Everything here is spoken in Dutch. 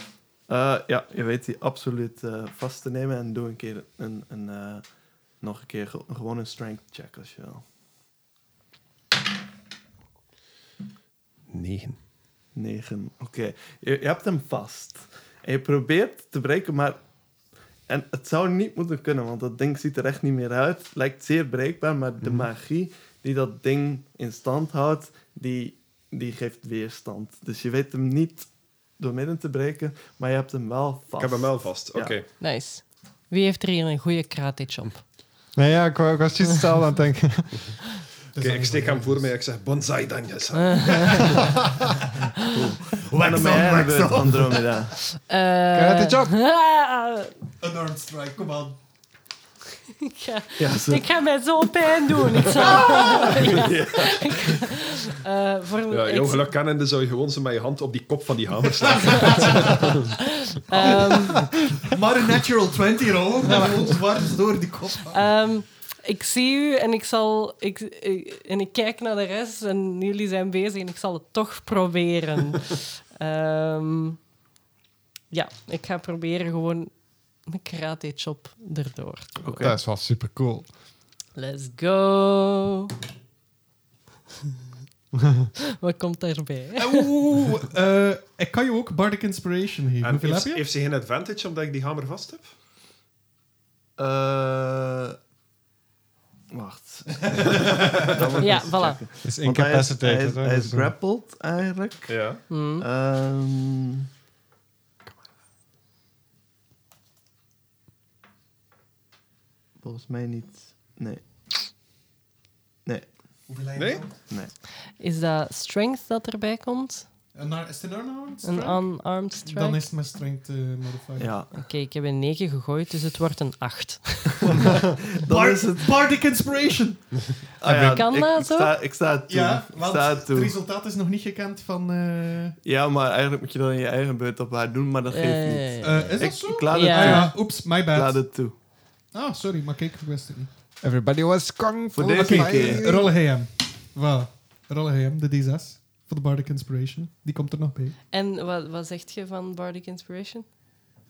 Eh, ja, je weet die absoluut eh, vast te nemen en doe een keer een, een, eh, nog een keer ge- gewoon een strength check als je wil. 9. 9. Oké, je, je hebt hem vast. En je probeert te breken, maar. En het zou niet moeten kunnen, want dat ding ziet er echt niet meer uit. Lijkt zeer breekbaar, maar de magie die dat ding in stand houdt, die, die geeft weerstand. Dus je weet hem niet door midden te breken, maar je hebt hem wel vast. Ik heb hem wel vast. Oké. Ja. Nice. Wie heeft er hier een goede kratitje op? Nou ja, ik, wou- ik was juist hetzelfde aan het denken. Dus Oké, dan ik is steek dat- hem voor mij. Ik zeg bonsai dan. yes. En dan ben jij aan de beurt, Andromeda. Eh, Karatitje op. Unarmed strike, kom aan. ik, ga, Ja, zo. ik ga mij zo pijn doen. Ik zal... Ja. Ik- eh, voor een Ja, jouw ex- geluk kennende zou je gewoon zo met je hand op die kop van die hamer slaan. ehm, Maar een natural 20 roll. Maar gewoon dwars door die kop. ehm, ik zie u en ik zal... Ik, ik- en ik kijk naar de rest en jullie zijn bezig en ik zal het toch proberen. Ehm, ja, ik ga proberen gewoon een karate-chop erdoor te doen. Dat is wel super cool. Let's go. Wat komt daarbij? Oeh, eh, ik kan je ook Bardic Inspiration geven. en Hoeveel heeft, heb je? heeft ze geen advantage omdat ik die hamer vast heb? Eh, wacht. Ja, voilà. Is Want hij is- Hij incapacitated. dus, eh, is, hij is grappled eigenlijk. Ja. Hmm. Ehm, Hmm. Volgens mij niet. Nee. Hoeveel lijn Nee? dan? Is dat strength dat erbij komt? Een ar- Eh, Is het een unarmed Een strike? unarmed strike? Dan is het mijn strength eh, modifier. Ja. Oké, ik heb een 9 gegooid, dus het wordt een 8. Dan Bard- is het... Bardic Inspiration! Ah ja, Kan ik, dat ik zo? sta, ik sta het toe. Ja, ik want sta het het toe. resultaat is nog niet gekend van... eh, Ja, maar eigenlijk moet je dan in je eigen beurt op haar doen, maar dat geeft niet. eh, is dat ik, zo? ik laat het Ja. Ah toe. ja, oeps, my Ik bad. laat het toe. Ah, sorry, maar kijk, ik wist het niet. Everybody was kong Voor deze fire. keer. Rollen GM. Voilà. Rollen GM, de D6. Voor de Bardic Inspiration. Die komt er nog bij. En wat, wat zegt je van Bardic Inspiration?